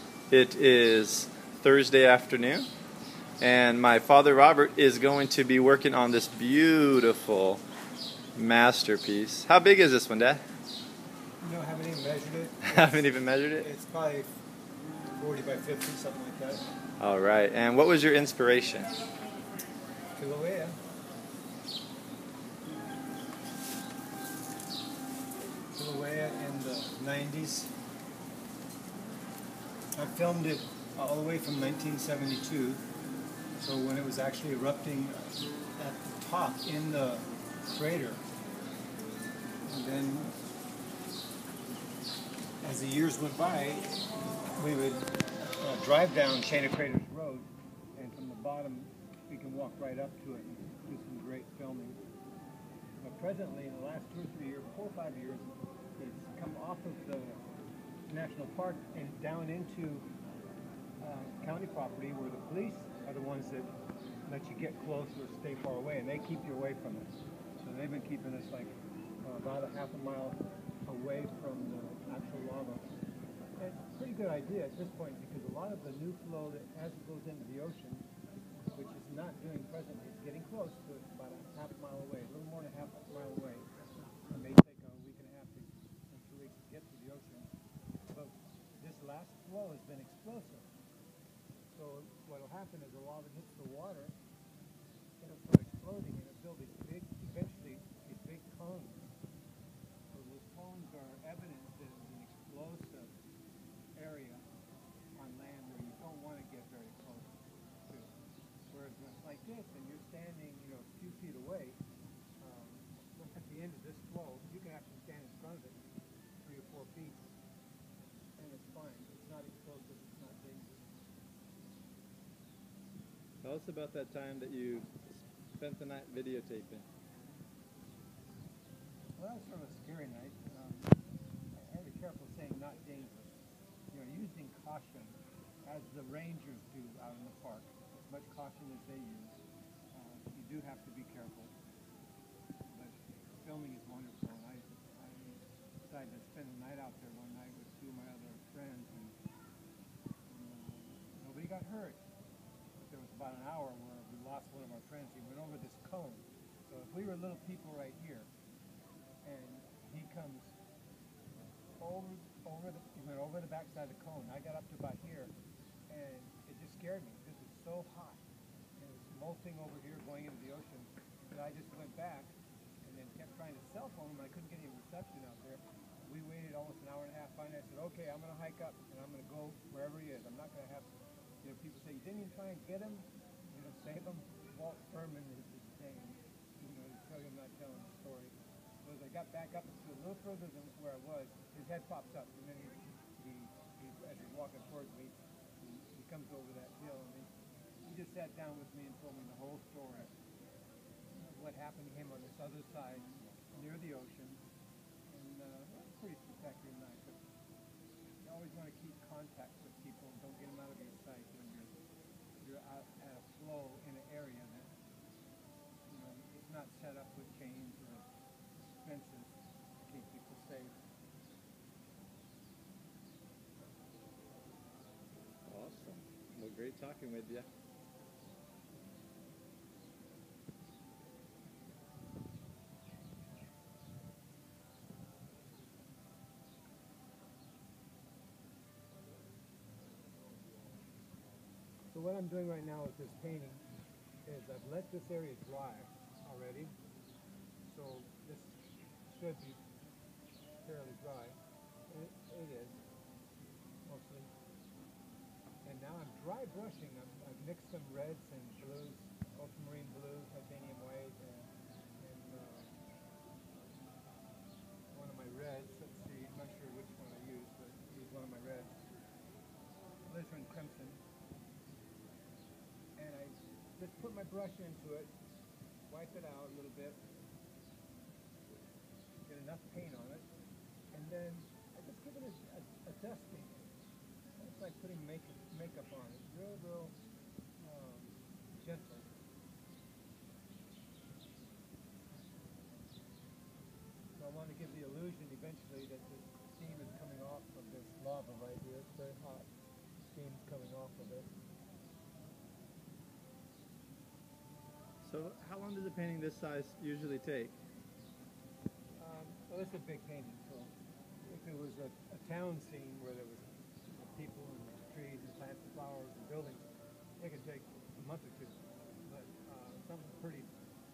It is Thursday afternoon, and my father Robert is going to be working on this beautiful masterpiece. How big is this one, Dad? No, I haven't even measured it. haven't even measured it? It's probably 40 by 50, something like that. All right, and what was your inspiration? Kilauea. Kilauea in the 90s. I filmed it all the way from 1972. So when it was actually erupting at the top in the crater. And then as the years went by, we would uh, drive down Chain of Craters Road, and from the bottom, we can walk right up to it and do some great filming. But presently, in the last two or three years, four or five years, come off of the national park and down into uh, county property where the police are the ones that let you get close or stay far away, and they keep you away from it. So they've been keeping us like uh, about a half a mile away from the actual lava. It's a pretty good idea at this point because a lot of the new flow that as it goes into the ocean, which is not doing presently, it's getting close to about a half mile away, a little more than a half mile away. It may take a week and a half to, or two weeks to get to the ocean. But this last flow has been explosive. So what will happen is the lava hits the water, and it'll start exploding and it'll build big, eventually, these big cones. So those cones are evidence that it was an explosive area on land where you don't want to get very close to. Whereas when it's like this and you're standing, you know, a few feet away, um, at the end of this flow, you can actually stand in front of it three or four feet and it's fine. It's not explosive, it's not dangerous. Tell us about that time that you spent the night videotaping. Well, that was sort of a scary night. Um, I had to be careful saying not dangerous. You know, using caution, as the rangers do out in the park, as much caution as they use. Uh, you do have to be careful. But filming is wonderful. And I, I decided to spend the night out there one night with two of my other friends, and, and uh, nobody got hurt. About an hour where we lost one of our friends. He went over this cone. So if we were little people right here, and he comes over over the he went over the backside of the cone. I got up to about here, and it just scared me because it was so hot. And it was molting over here, going into the ocean. And I just went back, and then kept trying to cell phone him. I couldn't get any reception out there. We waited almost an hour and a half. Finally, I said, "Okay, I'm going to hike up, and I'm going to go wherever he is. I'm not going to have." You know, people say, "You didn't even try and get him, you know, save him." Walt Furman is his name. You know, to tell you I'm not telling the story. So as I got back up, a little further than where I was. His head pops up, and then he, he, he as he's walking towards me, he, he comes over that hill, and he, he just sat down with me and told me the whole story of what happened to him on this other side, near the ocean. And uh, pretty spectacular night. But you always want to keep contact with people and don't get them out of your sight when you're you're out at a flow in an area that you know it's not set up with chains or fences to keep people safe. Awesome. Well, great talking with you. So what I'm doing right now with this painting is I've let this area dry already. So this should be fairly dry. It, it is, mostly. And now I'm dry brushing. I've, I've mixed some reds and blues, ultramarine blue, titanium white, and, my brush into it, wipe it out a little bit, get enough paint on it, and then I just give it a, a, a dusting. It's like putting makeup, makeup on it, real, real um, gentle. So I want to give the illusion eventually that the steam is coming off of this lava right here. It's very hot. Steam's coming off of it. So how long does a painting this size usually take? Um, well, it's a big painting, so if it was a, a town scene where there was people and trees and plants and flowers and buildings, it could take a month or two. But uh, something pretty